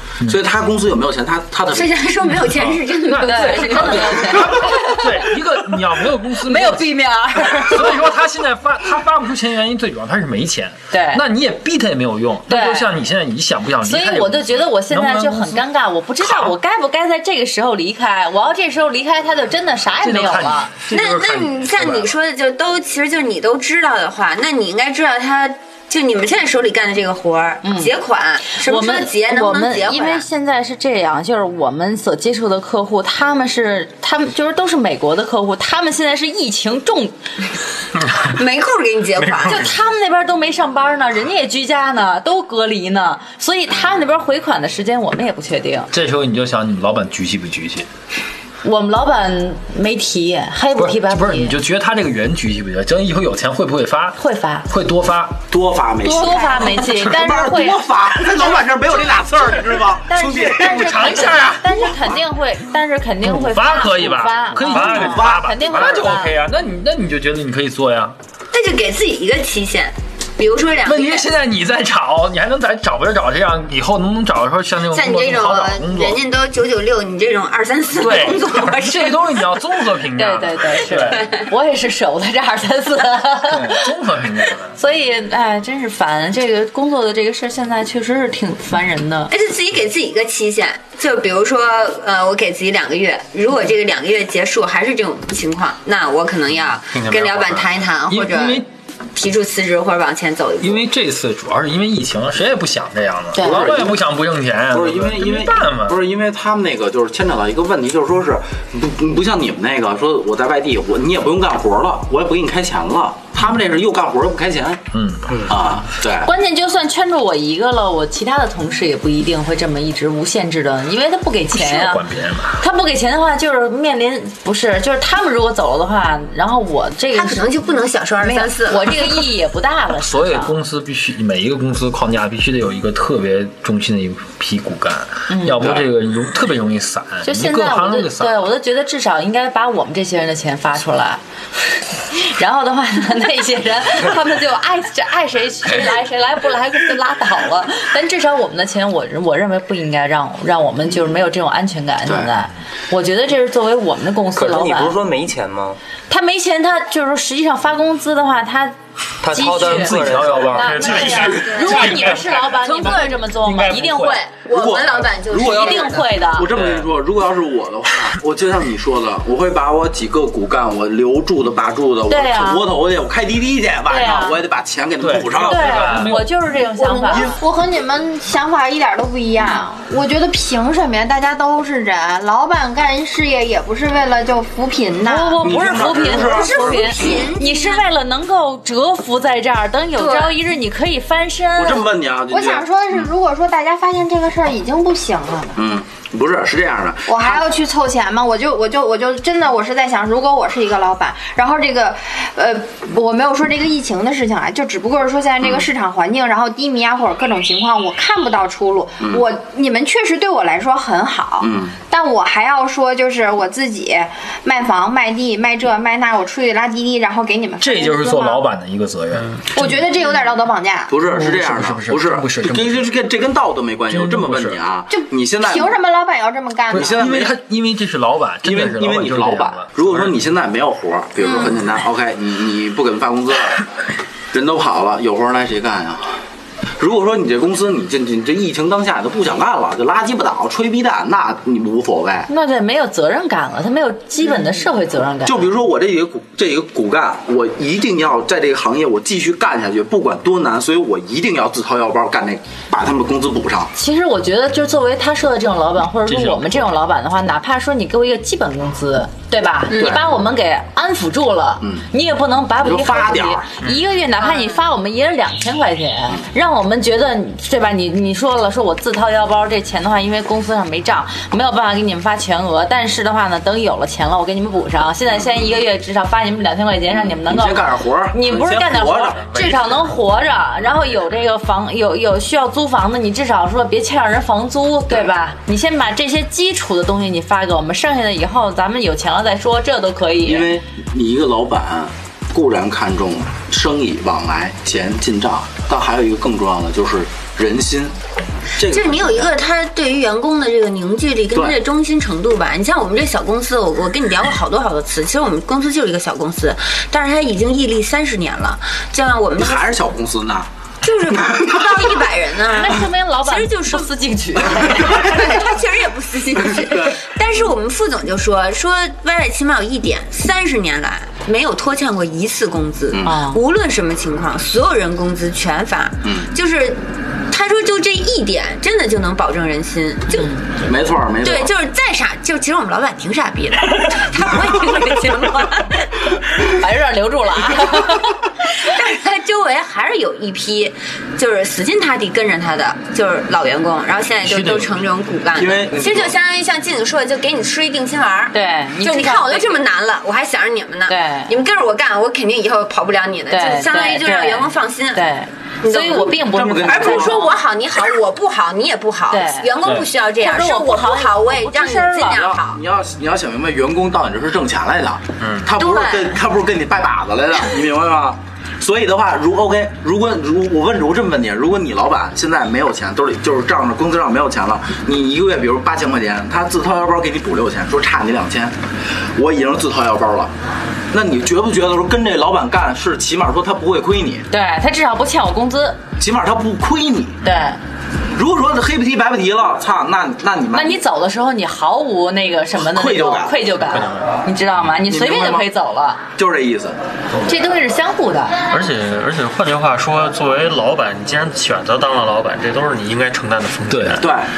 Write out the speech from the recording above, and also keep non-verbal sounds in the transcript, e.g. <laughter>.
所以他公司有没有钱，他他的虽然说没有钱是真的没有对，是钱，真的没有钱，对一个你要没有公司，没有 B 面儿。所以说他现在发他发不出钱，原因最主要他是没钱。 <laughs> 对那你也逼他也没有用。对那就像你现在你想不想离所开这个公司？以我就觉得我现在就很尴尬，我不知道我该不该在这个时候离开。我要这时候离开，他就真的啥也这没就有看你了。。这那就那是看你像你说的，就都其实就是你都知道的话，那你应该知道他。就你们现在手里干的这个活儿，嗯结款什么我时候们结，能我不能们结因回为来？现在是这样，就是我们所接触的客户，他们是他们就是都是美国的客户，他们现在是疫情重，没空给你结款， <laughs> 就他们那边都没上班呢，人家也居家呢，都隔离呢，所以他们那边回款的时间我们也不确定。这时候你就想你们老板局气不局气？我们老板没提，黑不不是提白不是，提你，就觉得他这个人局气不局气？等以后有钱会不会发？会发会多发。多发没戏。多发 <laughs> 没进，但是会多发，在老板这儿没有这俩字儿，你知道吗？但兄弟是，但是尝一下啊但是肯定会，但是肯定会五发可以五发吧？可以啊五发吧？肯定会那就五发 OK 啊。那你那你就觉得你可以做呀？那就给自己一个期限，比如说两个问题月是。现在你在找，你还能再找不着找这样？以后能不能找说像那种像工你这作更种好找的工作？人家都九九六，你这种二三四的对工作，我是这东西你要综合评价对 <laughs> 的。对对，对是我也是守的这二三四，对 <laughs> 综合评价的。所以哎，真是烦。这个工作的这个事儿，现在确实是挺烦人的。而且哎自己给自己一个期限，就比如说，呃，我给自己两个月，如果这个两个月结束还是这种情况，那我可能要跟老板谈一谈，因或为者因为提出辞职，或者往前走一步。因为这次主要是因为疫情，谁也不想这样对的，老板也不想不挣钱，啊不是因为这因为没办法，不是因为他们那个就是牵扯到一个问题，就是说是不不像你们那个说我在外地，我你也不用干活了，我也不给你开钱了。他们这是又干活又不开钱嗯，啊，对。关键就算圈住我一个了，我其他的同事也不一定会这么一直无限制的，因为他不给需钱呀、要管别人嘛。他不给钱的话，就是面临不是，就是他们如果走了的话，然后我这个他可能就不能享受二没有三四，我这个意义也不大 <laughs> 了。所以实际上公司必须每一个公司框架必须得有一个特别中心的一批骨干，要不这个容特别容易散，嗯就你现各在我行都就给对散。我都觉得至少应该把我们这些人的钱发出来， <laughs> 然后的话呢，那些人他们就爱这爱谁谁来谁来不来就拉倒了。但至少我们的钱我，我认为不应该让让我们就是没有这种安全感。现在，我觉得这是作为我们的公司可是老你不是板，说没钱吗？他没钱，他就是说实际上发工资的话，他他积掏的蓄自己自己掏掏腰包那这那这样这，如果你们是老板，你们会这么做应吗？该不一定会会，我们老板就是如果要一定会啊的。我这么跟你说，如果要是我的话，我就像你说的，我会把我几个骨干，我留住的、把住的，我对啊捅窝头去，我开滴滴去，晚对啊上我也得把钱给他们对补上。啊对，我就是这种想法。我和你们想法一点都不一样。我觉得凭什么呀？大家都是人，老板干事业也不是为了就扶贫呐。不不不是扶贫，不是扶贫你是为了能够蛰伏在这儿，等有朝一日你可以翻身我。这么问你啊，君我君，想说的是，如果说大家发现这个事儿已经不行了呢，嗯，不是，是这样的，我还要去凑钱吗？我就我就我就真的我是在想，如果我是一个老板，然后这个，呃，我没有说这个疫情的事情啊，就只不过是说现在这个市场环境，然后低迷啊或者各种情况，我看不到出路。我你们确实对我来说很好，嗯，但我还要说就是我自己卖房卖地卖这卖那，我出去拉滴滴，然后给你们发工资这吗就是做老。板的一个责任。我觉得这有点道德绑架。不是，是这样的，不是不不是是，不是这真不是这这这跟道德没关系。真我这么不是问你啊，就你现在凭什么老板要这么干呢？不是现在因为他，因为这是老板，真啊因的为是因为板你就是这老样板了，嗯如果说你现在没有活儿，比如说很简单、o k 你你不给他们发工资了，人都跑了，有活儿来谁干呀？如果说你这公司你这你这疫情当下就不想干了，就拉鸡巴倒、吹逼蛋，那你无所谓。那这没有责任感了，他没有基本的社会责任感。就比如说我这一个骨这一个骨干，我一定要在这个行业我继续干下去，不管多难，所以我一定要自掏腰包干这，把他们工资补上。其实我觉得，就是作为他说的这种老板，或者这是说我们这种老板的话，哪怕说你给我一个基本工资，对吧？你把我们给安抚住了，你也不能把嗯你我就们发点儿一个月哪怕你发我们一人两千块钱，让我们觉得你对吧？你你说了，说我自掏腰包这钱的话，因为公司上没账，没有办法给你们发全额。但是的话呢，等有了钱了，我给你们补上。现在先一个月至少发你们两千块钱，让你们能够你先干点活儿你不是先干点活活儿着，至少能活着。然后有这个房，有有需要租房的，你至少说别欠上人房租，对吧？你先把这些基础的东西你发给我们，剩下的以后咱们有钱了再说，这都可以。因为你一个老板固然看重生意往来、钱进账，但还有一个更重要的就是人心。这个就是你有一个他对于员工的这个凝聚力跟他的忠心程度吧。你像我们这小公司，我我跟你聊过好多好多次，其实我们公司就是一个小公司，但是它已经屹立三十年了。就像我们你还是小公司呢，就 <laughs> 是不到一百人呢、啊那说明老板其实就是不思进取。 <laughs> 对他确实也不思进取。但是我们副总就说说歪歪起码有一点，三十年来没有拖欠过一次工资，嗯啊无论什么情况，所有人工资全发。嗯，就是他说就这一点，真的就能保证人心。就、嗯没错儿没错儿。对，就是再傻，就其实我们老板挺傻逼的，他不会听我这节目。把有点留住了啊！ <laughs> 但是他周围还是有一批，就是死心塌地跟着他的，就是老员工，然后现在就是的都成这种骨干了。因为其实就相当于像静姐说的，就给你吃一定心丸儿。对你就至你少看我都得这么难了，我还想着你们呢。对你们跟着我干，我肯定以后跑不了你的。就对，相当于就让对员工放心。对，你所懂吗以我并不是这么跟你而不是说我好你好，我不好你也不好对，员工不需要这样，或者是我我不好好我也我不让你吱声儿尽了量好。你要你要想明白，员工到你这是挣钱来的，啊嗯，他不是对跟他不是跟你拜把子来的，你明白吗？ <laughs> 所以的话，如 OK，如果如我问如这么问你，如果你老板现在没有钱，兜里就是账上工资上没有钱了，你一个月比如八千块钱，他自掏腰包给你补六千，说差你两千，我已经是自掏腰包了，那你觉不觉得说跟这老板干是起码说他不会亏你，对他至少不欠我工资。起码他不亏你。对，如果说黑不提白不提了，操，那那你妈那你走的时候你毫无那个什么的愧那疚种感愧疚感，你知道吗？你随便就可以走了，就是这意思，这东西是相互的。而且而且，换句话说，作为老板，你既然选择当了老板，这都是你应该承担的风险。对对。